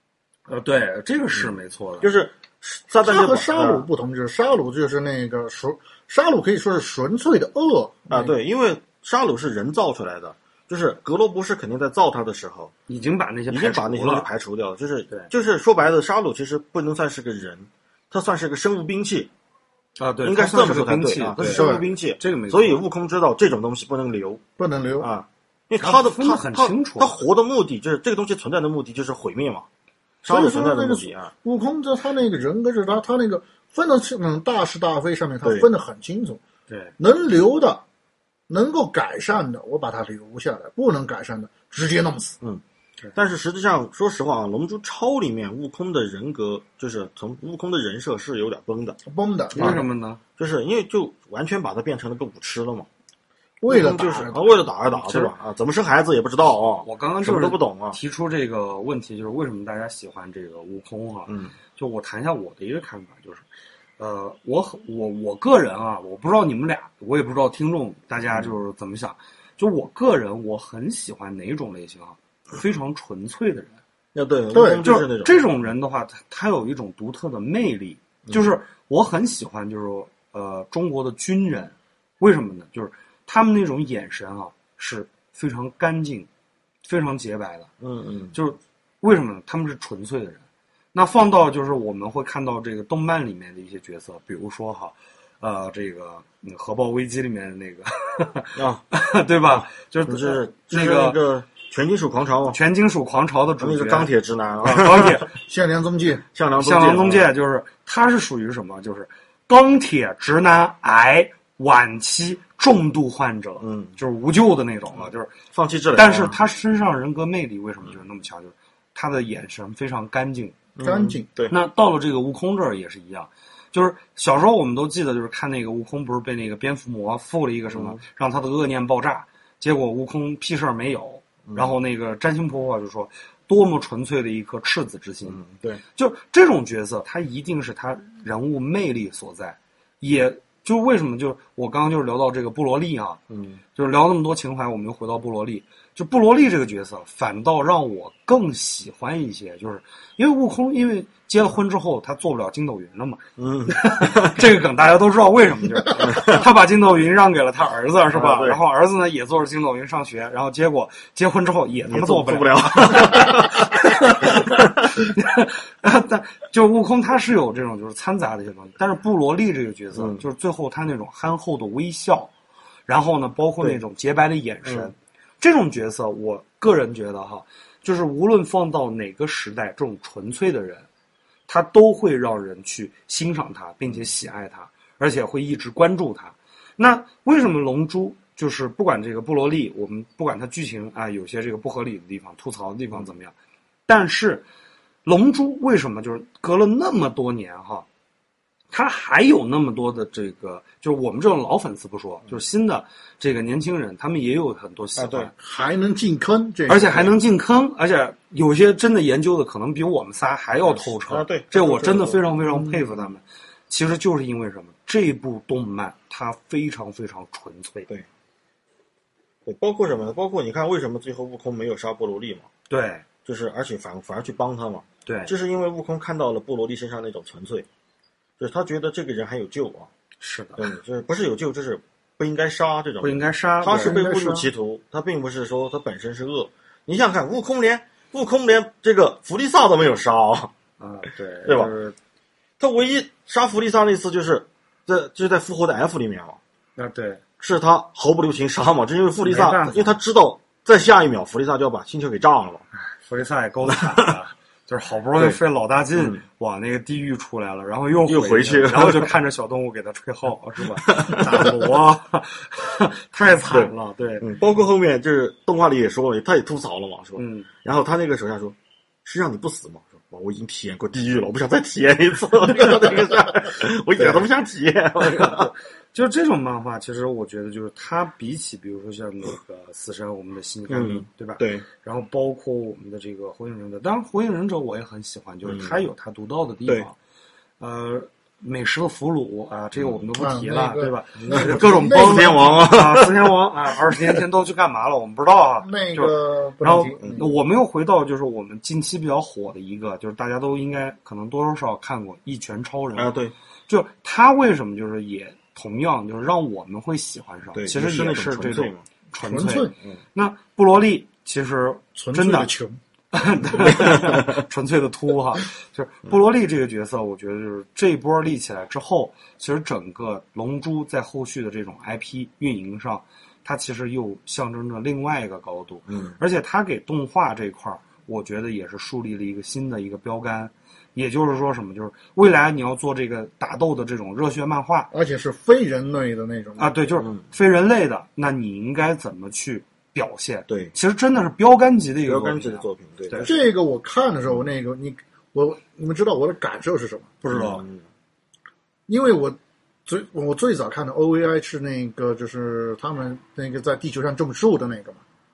呃，对，这个是没错的，就是嗯撒他旦就和把沙鲁不同，就是沙鲁就是那个纯，沙鲁可以说是纯粹的恶哎啊，，对，因为沙鲁是人造出来的。就是格罗博士肯定在造他的时候，已经把那些已排经除把那些东西了，排除掉了。就是对就是说白了，沙鲁其实不能算是个人，他算是个生物兵器，啊，对，应该它是这算么是说个才兵对器啊，，它对是生物兵器。这个没错所以悟空知道这种东西不能留，不能留。啊，因为他的分得他很他清楚他活的目的就是这个东西存在的目的就是毁灭嘛，所杀以戮说存在的那目个的啊，悟空这他那个人格是他他那个分得清，嗯，大是大非上面他对分得很清楚，对能留的，能够改善的，我把它留下来；不能改善的，直接弄死。但是实际上说实话啊，《龙珠超》里面悟空的人格就是从悟空的人设是有点崩的，崩的，嗯啊为什么呢？就是因为就完全把他变成了个舞痴了嘛，为了悟打空就是而啊打为了打而打其实对吧？啊，怎么生孩子也不知道啊，我刚刚什就么是都不懂啊，提出这个问题，就是为什么大家喜欢这个悟空哈、嗯就我谈一下我的一个看法，就是，呃，我很我我个人啊，我不知道你们俩，我也不知道听众大嗯家就是怎么想，就我个人我很喜欢哪种类型啊？非常纯粹的人，那对悟对空就是那是种这种人的话，他他有一种独特的魅力，嗯就是我很喜欢，就是呃中国的军人，为什么呢？就是他们那种眼神啊是非常干净、非常洁白的，嗯嗯就是为什么呢？他们是纯粹的人。那放到就是我们会看到这个动漫里面的一些角色，比如说哈，呃，这个嗯《核爆危机》里面的那个，啊， 对吧？就是就是就是那那个全金属狂潮，全金属狂潮的主那角个钢铁直 男啊，钢铁项梁宗介，向良向良郎宗介就是他是属于什么？就是钢铁直男癌晚期重度患者，嗯，就是无救的那种了。就是，放弃治疗啊，但是他身上人格魅力为什么就是那么强？就是他的眼神非常干净。嗯干净。对，那到了这个悟空这儿也是一样，就是小时候我们都记得，就是看那个悟空不是被那个蝙蝠魔附了一个什嗯么，让他的恶念爆炸，结果悟空屁事儿没有。嗯然后那个占星婆婆就说：“多么纯粹的一颗赤子之心。”嗯对，就这种角色，他一定是他人物魅力所在，也就为什么就我刚刚就是聊到这个布罗利啊，嗯，就是聊那么多情怀，我们又回到布罗利。就布罗利这个角色，反倒让我更喜欢一些，就是因为悟空，因为结了婚之后，他做不了筋斗云了嘛。 嗯，这个梗大家都知道为什么， 就是他把筋斗云让给了他儿子，是啊吧？对然后儿子呢也坐着筋斗云上学，然后结果结婚之后也他也妈做不不了， 但就是悟空，他是有这种就是掺杂的一些东西，但是布罗利这个角色，嗯就是最后他那种憨厚的微笑，然后呢，包括那种洁白的眼神，嗯这种角色，我个人觉得哈，就是无论放到哪个时代，这种纯粹的人，他都会让人去欣赏他，并且喜爱他，而且会一直关注他。那为什么《龙珠》就是不管这个布罗利，我们不管它剧情啊有些这个不合理的地方、吐槽的地方怎么样，但是《龙珠》为什么就是隔了那么多年哈，它还有那么多的这个，就是我们这种老粉丝不说，就是新的这个年轻人，他们也有很多喜啊对欢，还能进坑，这个而且还能进坑，而且有些真的研究的可能比我们仨还要透彻。啊对嗯这我真的非常非常佩服他们。其实就是因为什么？这部动漫它非常非常纯粹，对对，包括什么呢？包括你看，为什么最后悟空没有杀波罗利嘛？对就是而且反反而去帮他嘛，对这是因为悟空看到了波罗利身上那种纯粹，就是他觉得这个人还有救啊，是的，对，就是不是有救，就是不应该杀这种不应该杀。他是对被误入歧途，他并不是说他本身是恶。你想想看，悟空连悟空连这个弗利萨都没有杀啊，啊，对对吧就是他唯一杀弗利萨那次就是在就是在复活的 F 里面嘛，啊，对是他毫不留情杀嘛，这因为弗利没萨办法，因为他知道在下一秒弗利萨就要把星球给炸了嘛，弗利萨也 够惨的。啊就是好不容易对费老大嗯劲往那个地狱出来了，然后又又回回去了然后就看着小动物给他吹 号，是吧？打锣， 太惨了，对，嗯，包括后面就是动画里也说了，他也吐槽了嘛，是吧？嗯，然后他那个手下说：“是让你不死吗？”说：“哇我已经体验过地狱了，我不想再体验一次 那个那个事儿，我一点都不想体验。我靠就是这种漫画，其实我觉得就是它比起，比如说像那个《死神》我们的《新干嗯对吧？”。 对，然后包括我们的这个《火影忍者》，当然《火影忍者》我也很喜欢，就是嗯它有它独到的地方。呃，美食的俘虏啊，这个我们就不提了，啊那个对吧？那个各种那个帮四天王啊，啊，四天王啊，二十年前都去干嘛了？我们不知道啊。那就是个不然能后提，嗯我们又回到就是我们近期比较火的一个，就是大家都应该可能多多少少看过《一拳超人》啊，对，就他为什么就是也同样就是让我们会喜欢上，对其实是也那是种这纯粹种嘛纯纯粹那布罗利其实纯粹真的穷， 纯粹的秃哈，就是布罗利这个角色，我觉得就是这一波立起来之后，其实整个龙珠在后续的这种 IP 运营上，它其实又象征着另外一个高度，嗯，而且它给动画这一块儿，我觉得也是树立了一个新的一个标杆。也就是说，什么就是未来你要做这个打斗的这种热血漫画，而且是非人类的那种啊，，对，就是嗯非人类的，那你应该怎么去表现？对其实真的是标杆级的一个标杆级的作啊作品，对，对这个我看的时候，那个你我你们知道我的感受是什么？不知道嗯因为我最我最早看的 OVI 是那个就是他们那个在地球上种树的那个嘛，